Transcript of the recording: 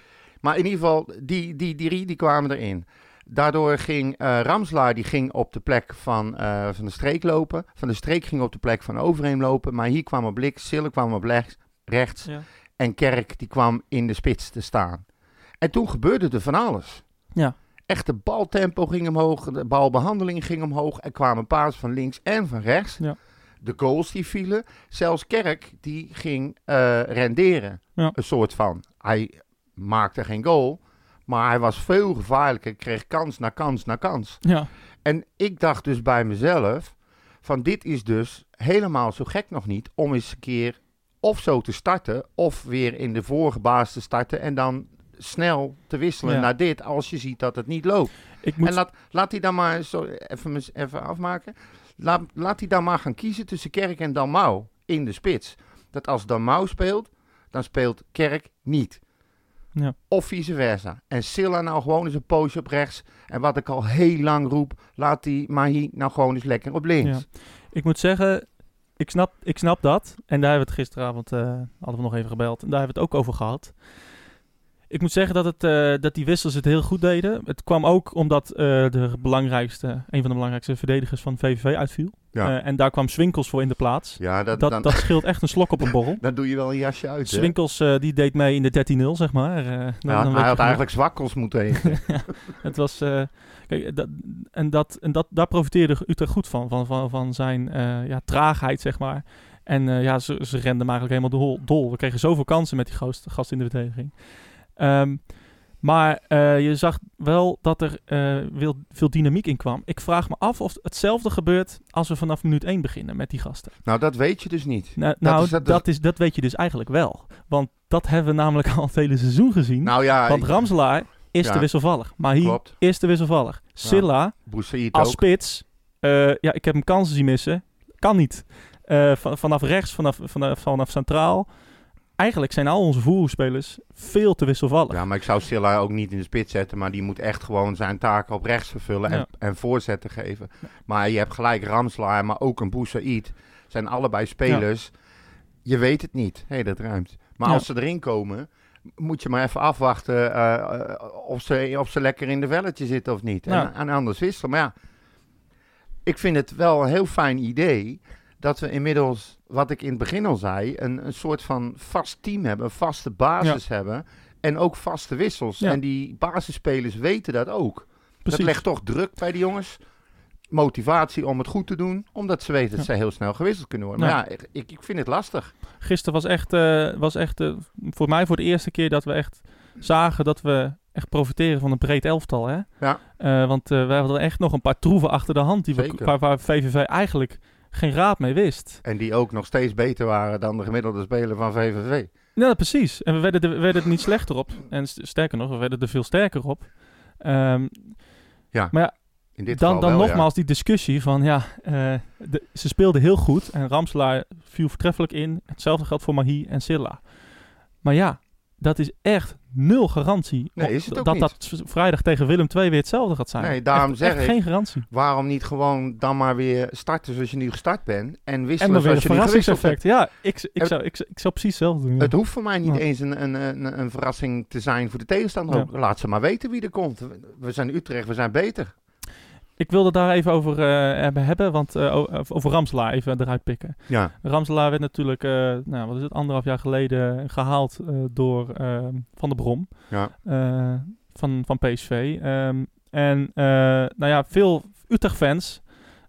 Maar in ieder geval, die, die, die, die, die kwamen erin. Daardoor ging eh, Ramslaar die ging op de plek van, eh, van de streek lopen. Van de streek ging op de plek van Overheem lopen. Maar hier kwam op links, Sille kwam op rechts, rechts. Ja. En Kerk die kwam in de spits te staan. En toen gebeurde er van alles. Ja. Echt de baltempo ging omhoog, de balbehandeling ging omhoog. Er kwamen paas van links en van rechts. Ja. De goals die vielen. Zelfs Kerk die ging eh, renderen. Ja. Een soort van. Hij maakte geen goal. Maar hij was veel gevaarlijker. Kreeg kans na kans na kans. Ja, En ik dacht dus bij mezelf: van dit is dus helemaal zo gek nog niet om eens een keer of zo te starten, of weer in de vorige baas te starten en dan snel te wisselen Ja. naar dit als je ziet dat het niet loopt. ik moet... En laat, laat hij dan maar, sorry, even, mis- even afmaken, laat, laat hij dan maar gaan kiezen tussen Kerk en Dalmau in de spits. Dat als Dalmau speelt, dan speelt Kerk niet. Ja. Of vice versa. En Silla nou gewoon eens een poosje op rechts. En wat ik al heel lang roep, laat die Mahi nou gewoon eens lekker op links. Ik moet zeggen, ik snap, ik snap dat. En daar hebben we het gisteravond, eh, hadden we nog even gebeld. En daar hebben we het ook over gehad. Ik moet zeggen dat, het, eh, dat die wissels het heel goed deden. Het kwam ook omdat eh, de belangrijkste, een van de belangrijkste verdedigers van VVV uitviel. Ja. Eh, en daar kwam Swinkels voor in de plaats. Ja, Dat, dat, dan, scheelt echt een slok op een borrel. dan doe je wel een jasje uit. hè? Swinkels eh, die deed mee in de 13-0, zeg maar. Eh, dan- dan Ja, weet je hij had genoeg. eigenlijk zwakkels moeten eten. Het was. eh, kijk, dat, en dat, en dat, daar profiteerde Utrecht goed van. Van, van, van zijn eh, ja, traagheid, zeg maar. En eh, ja, ze, ze renden hem eigenlijk helemaal dol, dol. We kregen zoveel kansen met die gast, gast in de verdediging. Ehm, maar eh, je zag wel dat er eh, veel, veel dynamiek in kwam. Ik vraag me af of hetzelfde gebeurt als we vanaf minuut 1 beginnen met die gasten. nou, dat weet je dus niet. Nou, nou, is- dat dat, is- is, dat weet je dus eigenlijk wel. Want dat hebben we namelijk al het hele seizoen gezien. Nou ja, want Ramselaar is Ja. te wisselvallig. Maar hier klopt. is te wisselvallig. Silla Boussaïd als ook. spits. eh, ja, ik heb hem kansen zien missen. Kan niet. Eh, van- vanaf rechts, vanaf, vanaf, vanaf centraal. Eigenlijk zijn al onze voerspelers veel te wisselvallig. Ja, maar ik zou Silla ook niet in de spits zetten, maar die moet echt gewoon zijn taken op rechts vervullen en, Ja. en voorzetten geven. Maar je hebt gelijk Ramslaar, maar ook een Boussaïd. Zijn allebei spelers. Je weet het niet. Hé, dat ruimt. Maar Ja. als ze erin komen, moet je maar even afwachten eh, eh, of, ze, of ze lekker in de velletje zitten of niet. Ja. En, en anders wisselen. Maar ja, ik vind het wel een heel fijn idee dat we inmiddels, wat ik in het begin al zei, een, een soort van vast team hebben, een vaste basis hebben. En ook vaste wissels. Ja. En die basisspelers weten dat ook. Precies. Dat legt toch druk bij de jongens. motivatie om het goed te doen. Omdat ze weten dat ze heel snel gewisseld kunnen worden. Ja. Maar ja, ik, ik vind het lastig. Gisteren was echt, eh, was echt eh, voor mij voor de eerste keer dat we echt zagen dat we echt profiteren van een breed elftal. Hè? Ja. Eh, want eh, we hadden echt nog een paar troeven achter de hand die we, Zeker. waar, waar VVV eigenlijk geen raad mee wist. En die ook nog steeds beter waren dan de gemiddelde speler van VVV. Ja, precies. En we werden er, we werden er niet slechter op. En st- sterker nog, we werden er veel sterker op. Ehm, In dit dan geval dan wel, ja. nogmaals die discussie van ja, eh, de- ze speelden heel goed en Ramslaar viel voortreffelijk in. Hetzelfde geldt voor Mahi en Silla. Maar ja, dat is echt nul garantie Nee, op- is het ook dat niet. dat v- vrijdag tegen Willem II weer hetzelfde gaat zijn. Nee, daarom echt, zeg echt ik- geen garantie. Waarom niet gewoon dan maar weer starten zoals je nu gestart bent en En wisselen dan weer een zoals je nu gewisseld hebt? verrassingseffect. Ja, ik, ik, Het- zou, ik, ik zou precies hetzelfde doen. ja. Het hoeft voor mij niet Ja. eens een, een, een, een verrassing te zijn voor de tegenstander. Ja. ook. Laat ze maar weten wie er komt. We- We zijn Utrecht, we zijn beter. Ik wilde daar even over eh, hebben- hebben, want eh, o- over Ramslaar even eruit pikken. Ja, Ramselaar werd natuurlijk, eh, nou, wat is het, anderhalf jaar geleden gehaald eh, door eh, Van der Brom Ja. Eh, van, van PSV. Ehm, en eh, nou ja, veel Utrecht-fans